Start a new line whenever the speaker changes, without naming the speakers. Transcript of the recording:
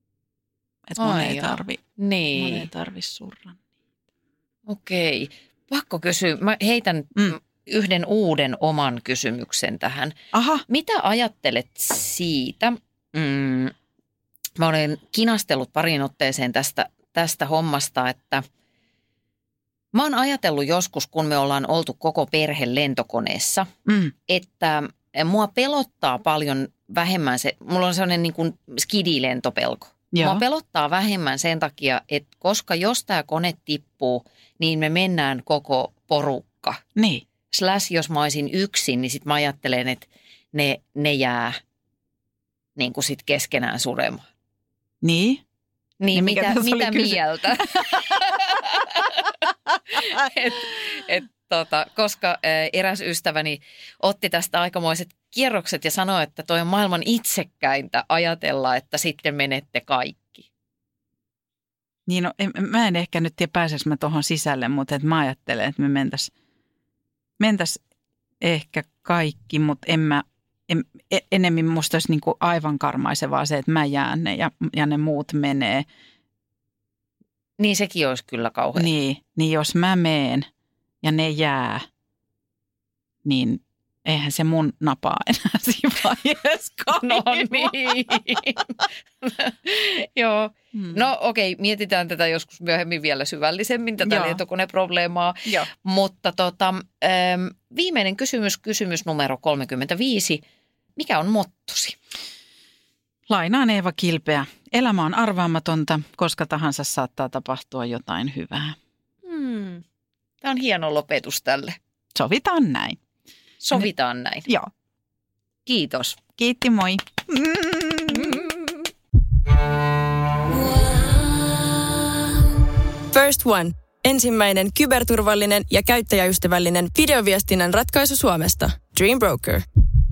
Että mun ei tarvi, mun ei
Niin,
tarvi surra.
okei. Pakko kysyä. Mä heitän
Mm.
yhden uuden oman kysymyksen tähän.
Aha,
Mitä ajattelet siitä? Mm, mä olen kinastellut parin otteeseen tästä, tästä hommasta, että mä oon ajatellut joskus, kun me ollaan oltu koko perhe lentokoneessa,
mm.
että mua pelottaa paljon vähemmän se, mulla on sellainen niin kuin skidilentopelko.
Joo.
Mua pelottaa vähemmän sen takia, että koska jos tämä kone tippuu, niin me mennään koko porukka.
Niin.
Slash, jos mä olisin yksin, niin sit mä ajattelen, että ne, ne jää niin kuin sit keskenään suremaan.
Niin?
Niin,
Niin mikä
mitä, mitä
kysy-
mieltä? et, et, tota, koska ä, eräs ystäväni otti tästä aikamoiset kierrokset ja sanoi, että toi on maailman itsekkäintä ajatella, että sitten menette kaikki.
Niin no, en, mä en ehkä nyt tiedä pääseekö mä tuohon sisälle, mutta et mä ajattelen, että me mentäs, mentäs ehkä kaikki, mutta en mä, en, e- enemmän musta olisi niinku aivan karmaisevaa se, että mä jään ne ja, ja ne muut menee.
Niin sekin olisi kyllä kauhean.
Niin, niin jos mä meen ja ne jää, niin eihän se mun napaa enää siinä vaiheessa
No niin. Joo.
Mm.
No okei, mietitään tätä joskus myöhemmin vielä syvällisemmin, tätä.
Joo.
Mutta tota, ähm, viimeinen kysymys, kysymys numero 35. Mikä on mottosi?
Lainaan Eeva Kilpeä. Elämä on arvaamatonta, koska tahansa saattaa tapahtua jotain hyvää.
Hmm. Tämä on hieno lopetus tälle.
Sovitaan näin.
Sovitaan näin.
Joo.
Kiitos.
Kiitti, moi.
First One. Ensimmäinen kyberturvallinen ja käyttäjäystävällinen videoviestinnän ratkaisu Suomesta. Dream Broker.